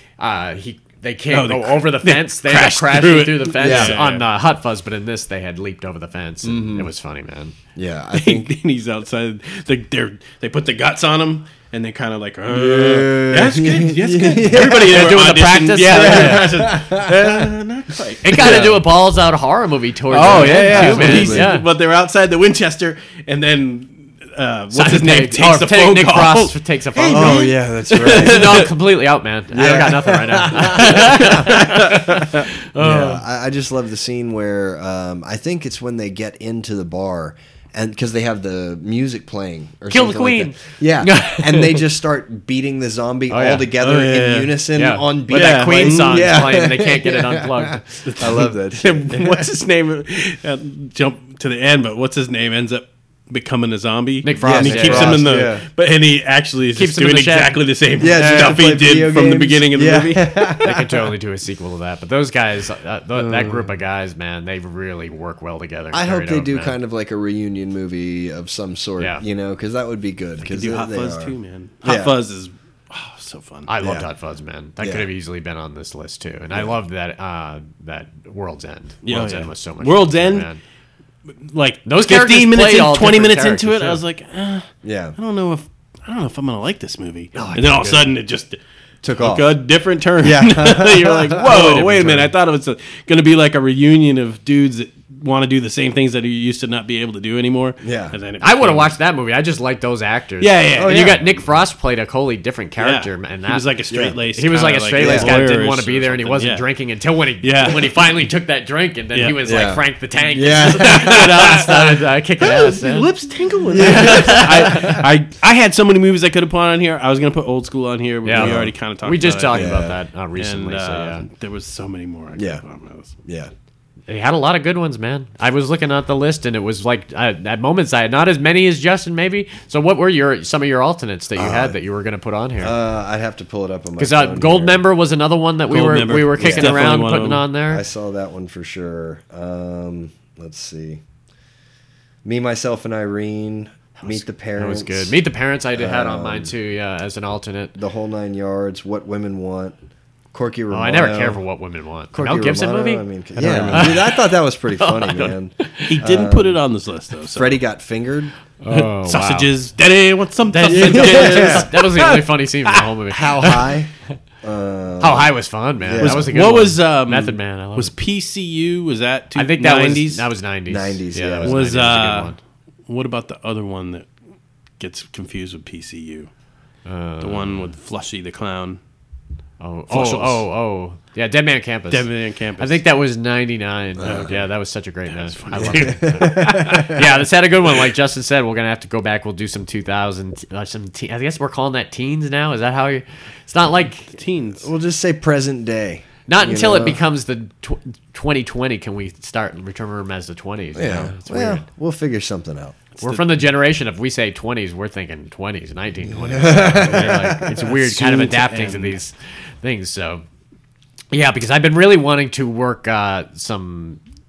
uh, he they can't Oh, they go cr- over the they fence. They crashed crashed crashed through through, it. the fence Yeah. Mm-hmm. on uh, Hut Fuzz, but in this they had leaped over the fence. And It was funny, man. Yeah, I and think. he's outside. They they're, they put the guts on him, and they kind of like, uh, that's good, that's good. Everybody They're were doing the auditioned- practice? Yeah, Yeah. yeah. not quite. It got to do a balls out horror movie tour. Oh yeah, yeah. too, man. He's- yeah. But they're outside the Winchester, and then uh, what's his name Peg- takes or the take- phone Nick call. Frost takes a phone call. Oh yeah, that's right. no, I'm completely out, man. I don't got nothing right now. Oh. Yeah, I, I just love the scene where um, I think it's when they get into the bar and because they have the music playing or Kill the something like queen. that. yeah, and they just start beating the zombie all yeah. together Oh, yeah, in yeah. unison Yeah. on beat. With that Queen Like, song yeah. playing, and they can't get it unplugged. I love that. shit. And what's his name? Uh, jump to the end, but what's his name ends up becoming a zombie. Nick Frost, And he yeah. keeps him in the. Frost, yeah. But and he actually is Keeps just him in doing the shed. exactly the same Yeah, just stuff to play he did video from the games. beginning of the Yeah. movie. They could totally do a sequel to that. But those guys, uh, th- that group of guys, man, they really work well together. I hope they do kind of like a reunion movie of some sort, Yeah. you know, because that would be good. Because do Hot Fuzz too, man. Yeah. Hot Fuzz is oh, so fun. I loved Yeah. Hot Fuzz, man. That Yeah. could have easily been on this list too. And I loved that uh, that World's End. Yeah, World's yeah. End was so much. World's fun, End- man. like Those those characters 15 minutes played in, all 20 different minutes into it, characters, I was like, eh, Yeah, I don't know if I don't know if I'm gonna like this movie. and then all of a sudden, it just took took off. a different turn. Yeah. you're like, whoa, wait a minute. I thought it was a, gonna be like a reunion of dudes that want to do the same things that you used to not be able to do anymore. Yeah. and then it I would have became- watched that movie. I just liked those actors. Yeah, yeah. and Oh, you yeah. got Nick Frost played a totally different Yeah. character, and that he was like a straight lace. He was like a straight laced a guy guy, didn't want to be there, and he wasn't drinking until when he Yeah. when he finally took that drink, and then Yeah. he was Yeah. like Frank the Tank, Yeah. you know, and started uh, kicking ass. man. lips tingling. I, I I had so many movies I could have put on here. I was gonna put old school on here, but Yeah. we already kind of talked. We just about talked it. about that uh, And, recently. so uh, yeah. there was so many more. I could Yeah. have put on those. yeah, They had a lot of good ones, man. I was looking at the list, and it was like uh, at moments I had not as many as Justin, maybe. So, what were your some of your alternates that you had that you were going to put on here? uh, I'd have to pull it up on my. Because uh, phone Gold here. Member was another one that we were Goldmember we were was kicking definitely around one of putting them. on there. I saw that one for sure. Um, let's see. Me, myself, and Irene. Meet the parents. That was good. Meet the Parents I did had on mine too, yeah, as an alternate. the whole nine yards. What women want. Corky Oh, Romano. I never care for what women want. The Corky Mel Gibson Romano, movie. I mean, yeah, dude, I thought that was pretty Oh, funny, man. He didn't put it on this list though. So. Freddie got fingered. oh, sausages. Daddy wants some sausages. that was the only funny scene in the whole movie. How How high? How High was fun, man. Yeah. That was a good what one. was um, Method Man? I love Was it. PCU? Was that? Two, I think that 90s? was that was nineties. 90s, Yeah, that yeah. was, was 90s. That's a good uh, one. what about the other one that gets confused with PCU? Uh, the one with Flushy the clown, Oh, Fossils. oh, oh, oh. Yeah, Dead Man Campus. Devin on campus. I think that was 99. Uh, Yeah, that was such a great night. I loved it. yeah, this had a good one. Like Justin said, we're going to have to go back. We'll do some 2000, uh, some teen, I guess we're calling that teens now. Is that how you, it's not like teens. We'll just say present day. Not you until it know? becomes the tw- 2020 can we start and return them as the 20s. you know? Yeah, It's well, weird. we'll figure something out. We're from the generation of we say 20s, we're thinking 20s, 1920s. They're like, it's weird kind of Soon to adapting to, end. these things. So, yeah, because I've been really wanting to work uh, some